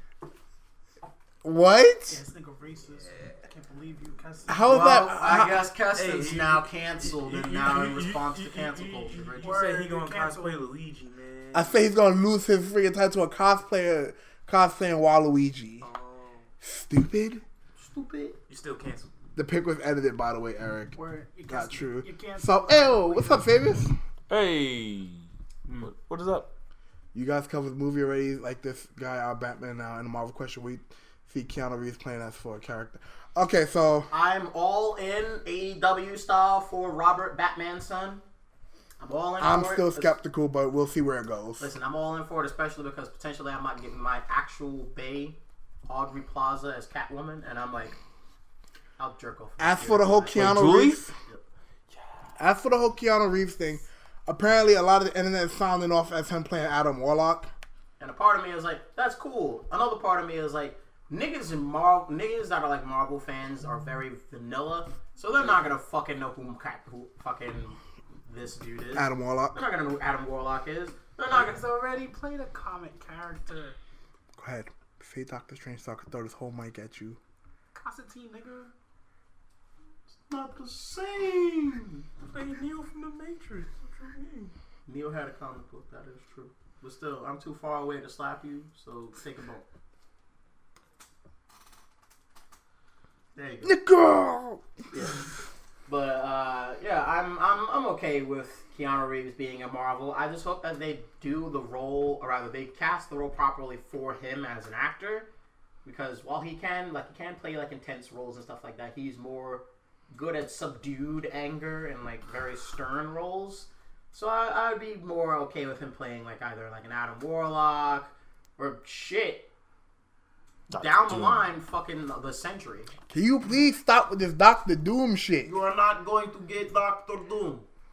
What? This nigga racist. I can't believe you. cussed. How is Well, that? I guess customs Hey, you- now canceled and now in response to cancel culture. You, right? you said he Word, gonna cancel. cosplay Luigi, man. I say he's gonna lose his freaking title to a cosplayer cosplaying Waluigi. Oh, Stupid. Stupid. you still canceled. The pic was edited, by the way, Eric. Word. You Not cussed- true. You can't. So, ew, what's up, Fabius? Hey. What- What is up? You guys covered the movie already, like this guy, our Batman now, in the Marvel question. We see Keanu Reeves playing as for a character. Okay, so I'm all in AEW style for Robert Batman's son. I'm all in. I'm for still it. skeptical, but we'll see where it goes. Listen, I'm all in for it, especially because potentially I might get my actual Bay Audrey Plaza as Catwoman, and I'm like, I'll jerk off. As for the whole Keanu Julie? Reeves, as for the whole Keanu Reeves thing, apparently a lot of the internet is sounding off as him playing Adam Warlock. And a part of me is like, that's cool. Another part of me is like, niggas in Marvel, niggas that are like Marvel fans are very vanilla, so they're not gonna fucking know who, Cat- who fucking this dude is. Adam Warlock. They're not gonna know who Adam Warlock is. They're not He's gonna. already played a comic character. Go ahead. Say Doctor Strange so I can throw this whole mic at you. Constantine, nigga. It's not the same. Hey, Neo from the Matrix. What you mean? Neil had a comic book. That is true. But still, I'm too far away to slap you, so take a bone. There you go. Nigga! But uh, yeah, I'm, I'm I'm okay with Keanu Reeves being a Marvel. I just hope that they do the role, or rather, they cast the role properly for him as an actor, because while he can like he can play like intense roles and stuff like that, he's more good at subdued anger and like very stern roles. So I, I'd be more okay with him playing like either like an Adam Warlock or shit down the line, fucking the Sentry. Can you please stop with this Doctor Doom shit? You are not going to get Doctor Doom.